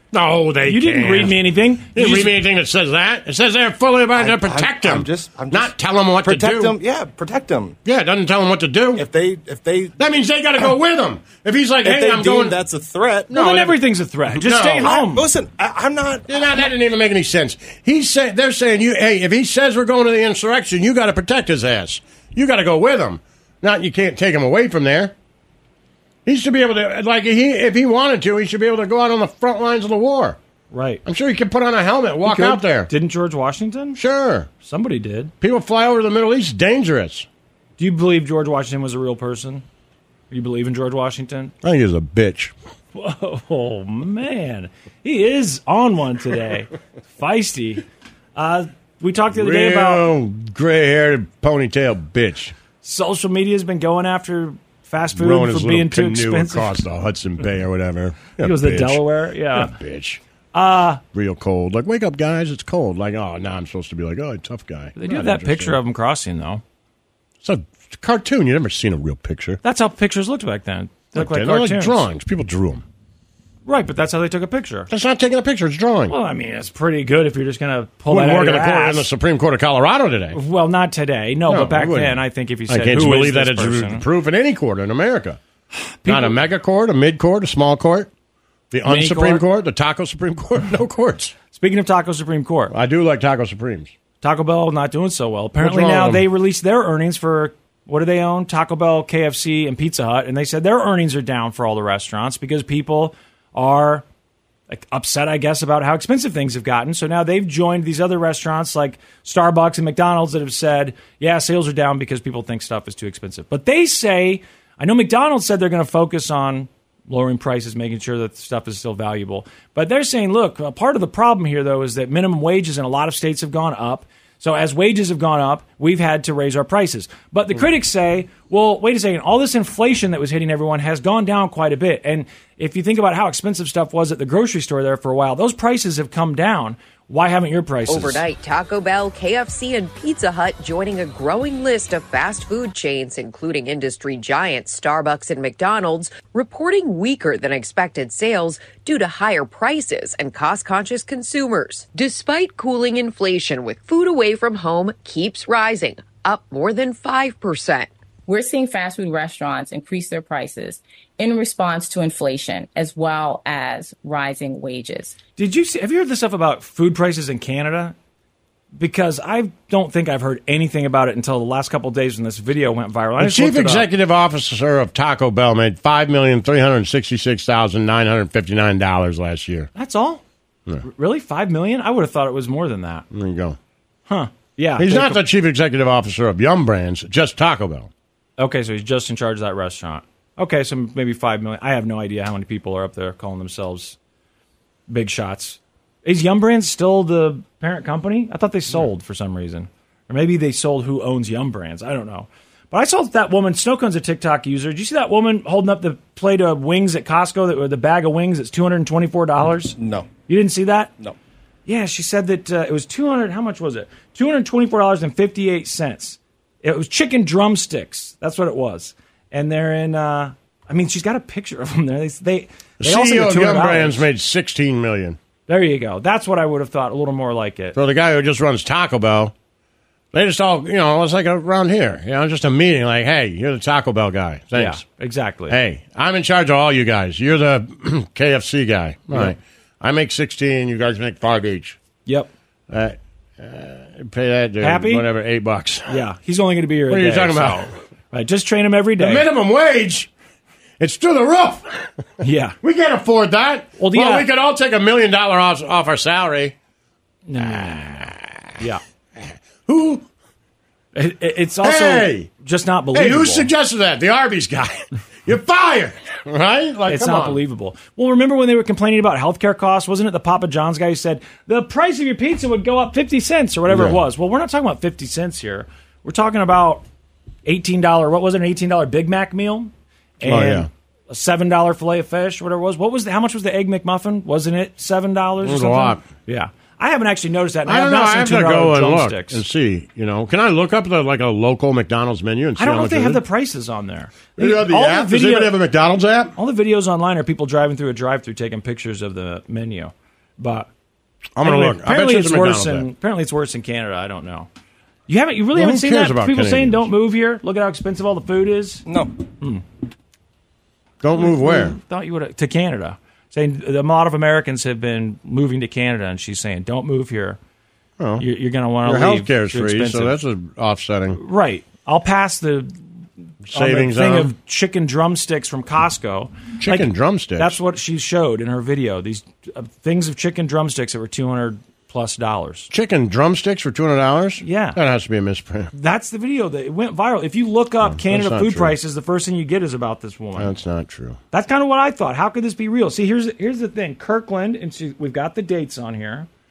No, they. You didn't can't. read me anything. You didn't just- read me anything that says that. It says they're fully about to protect I'm- them. I'm just, I'm just not tell them what protect to do. Them, yeah, protect them. Yeah, it doesn't tell them what to do. If they, if they, if that means they got to go with them. If he's like, they hey, I'm deem going. that's a threat. well, then No, everything's a threat. Just No. stay I- home. listen, I, I'm not. Yeah, no, that didn't even make any sense. He's saying they're saying you. Hey, if he says we're going to the insurrection, you got to protect his ass. You got to go with him. Not you can't take him away from there. He should be able to like he if he wanted to, he should be able to go out on the front lines of the war. Right. I'm sure he could put on a helmet, walk Good. out there. Didn't George Washington? sure, Somebody did. people fly over to the Middle East. Dangerous. Do you believe George Washington was a real person? Do you believe in George Washington? I think he's a bitch. Oh man, he is on one today, feisty. Uh, we talked the other day about Real gray-haired ponytail bitch. social media has been going after fast food Rowing for his little being too canoe expensive. across the Hudson Bay or whatever. It was the Delaware, yeah. What a bitch. Uh, Real cold. Like, wake up, guys. It's cold. Like, oh, now I'm supposed to be like, oh, tough guy. They do have that picture of him crossing though. It's a cartoon. You've never seen a real picture. That's how pictures looked back then. Look like they look like cartoons. drawings. People drew them. Right, but that's how they took a picture. That's not taking a picture; it's drawing. Well, I mean, it's pretty good if you're just going to pull Wouldn't that out work of in your the, court, ass. in the Supreme Court of Colorado today. Well, not today. No, No, but back it wouldn't. then, I think if you I said, can't "Who believe is that this it's person?" proof in any court in America. not a People- mega court, a mid court, a small court, the Mini un-Supreme court? court, the taco Supreme court. No courts. Speaking of Taco Supreme Court, I do like Taco Supremes. Taco Bell not doing so well. Apparently wrong now with 'em? they released their earnings for what do they own? Taco Bell, KFC, and Pizza Hut, and they said their earnings are down for all the restaurants because people are like, upset, I guess, about how expensive things have gotten. So now they've joined these other restaurants like Starbucks and McDonald's that have said, yeah, sales are down because people think stuff is too expensive. But they say, I know McDonald's said they're going to focus on lowering prices, making sure that stuff is still valuable. But they're saying, look, uh, part of the problem here, though, is that minimum wages in a lot of states have gone up. So as wages have gone up, we've had to raise our prices. But the Hmm. critics say, well, wait a second, all this inflation that was hitting everyone has gone down quite a bit. And if you think about how expensive stuff was at the grocery store there for a while, those prices have come down. Why haven't your prices? Overnight, Taco Bell, KFC, and Pizza Hut joining a growing list of fast food chains, including industry giants Starbucks and McDonald's, reporting weaker than expected sales due to higher prices and cost conscious consumers. Despite cooling inflation with food away from home keeps rising, up more than 5%. We're seeing fast food restaurants increase their prices in response to inflation as well as rising wages. Did you see? Have you heard the stuff about food prices in Canada? Because I don't think I've heard anything about it until the last couple of days when this video went viral. I The just chief looked it up. executive officer of Taco Bell made five million three hundred sixty-six thousand nine hundred fifty-nine dollars last year. That's all. Yeah. R- Really, five million? I would have thought it was more than that. There you go. Huh? Yeah. He's They not co- the chief executive officer of Yum Brands, just Taco Bell. Okay, so he's just in charge of that restaurant. Okay, so maybe five million. I have no idea how many people are up there calling themselves big shots. Is Yum Brands still the parent company? I thought they sold for some reason, or maybe they sold who owns Yum Brands. I don't know. But I saw that woman. Snowcone's a TikTok user. Did you see that woman holding up the plate of wings at Costco? That or the bag of wings that's two hundred and twenty four dollars. Mm, No. You didn't see that? No. Yeah, she said that uh, it was 200 how much was it? $224.58. It was chicken drumsticks. That's what it was. And they're in uh I mean, she's got a picture of them there. They they, The they also CEO get of Yum $200. Brands made sixteen million. There you go. That's what I would have thought, a little more like it. So the guy who just runs Taco Bell, they just all you know, it's like around here, you know, just a meeting. Like, hey, you're the Taco Bell guy. Thanks. Yeah, exactly. Hey, I'm in charge of all you guys. You're the KFC guy. All Yeah. right. I make sixteen. You guys make five each. Yep. Uh, uh, pay that dude Happy? whatever eight bucks. Yeah, he's only going to be here. What a are you day, talking so- about? Right, just train him every day. The minimum wage. It's through the roof. Yeah. We can't afford that. Well, yeah. we could all take a million dollar off, off our salary. Yeah. Who? It, it- it's also Hey! just not Hey, believable. who suggested that? The Arby's guy. You're fired, right? Like, it's come not on. believable. Well, remember when they were complaining about healthcare costs? Wasn't it the Papa John's guy who said the price of your pizza would go up fifty cents or whatever Yeah. it was? Well, we're not talking about fifty cents here. We're talking about eighteen dollar. What was it? An eighteen dollar Big Mac meal Oh, and yeah. a seven dollar fillet of fish, whatever it was. What was the, how much was the egg McMuffin? Wasn't it seven dollars? It was a lot. Yeah, I haven't actually noticed that. and I don't know. have I Not have seen to go $2 and look drumsticks. and see. You know, can I look up the like a local McDonald's menu and see I don't how know if much they it have the is? prices on there. Do they have the All app? Does anybody have a McDonald's app? All the videos online are people driving through a drive-through taking pictures of the menu. But I'm gonna Anyway, look. I bet Apparently, you it's it's a worse. McDonald's In, app. apparently, it's worse in Canada. I don't know. You haven't. You really Well, who haven't seen cares that. about People Canadians? saying don't move here. Look at how expensive all the food is. Hmm. No. Don't move where. Thought you would to Canada. Saying a lot of Americans have been moving to Canada, and she's saying don't move here. Well, you're, you're going to want Oh. Your to health leave. care is You're free, so expensive. that's an offsetting. right. I'll pass the Savings on the on thing 'em. of chicken drumsticks from Costco. Chicken Like, drumsticks? That's what she showed in her video. These uh, things of chicken drumsticks that were two hundred plus dollars. Chicken drumsticks for two hundred dollars. Yeah. that has to be a misprint. That's the video that it went viral. If you look up Canada Hmm, not food true. prices, the first thing you get is about this woman. That's not true. That's kind of what I thought. How could this be real? See, here's here's the thing. Kirkland, and she, we've got the dates on here.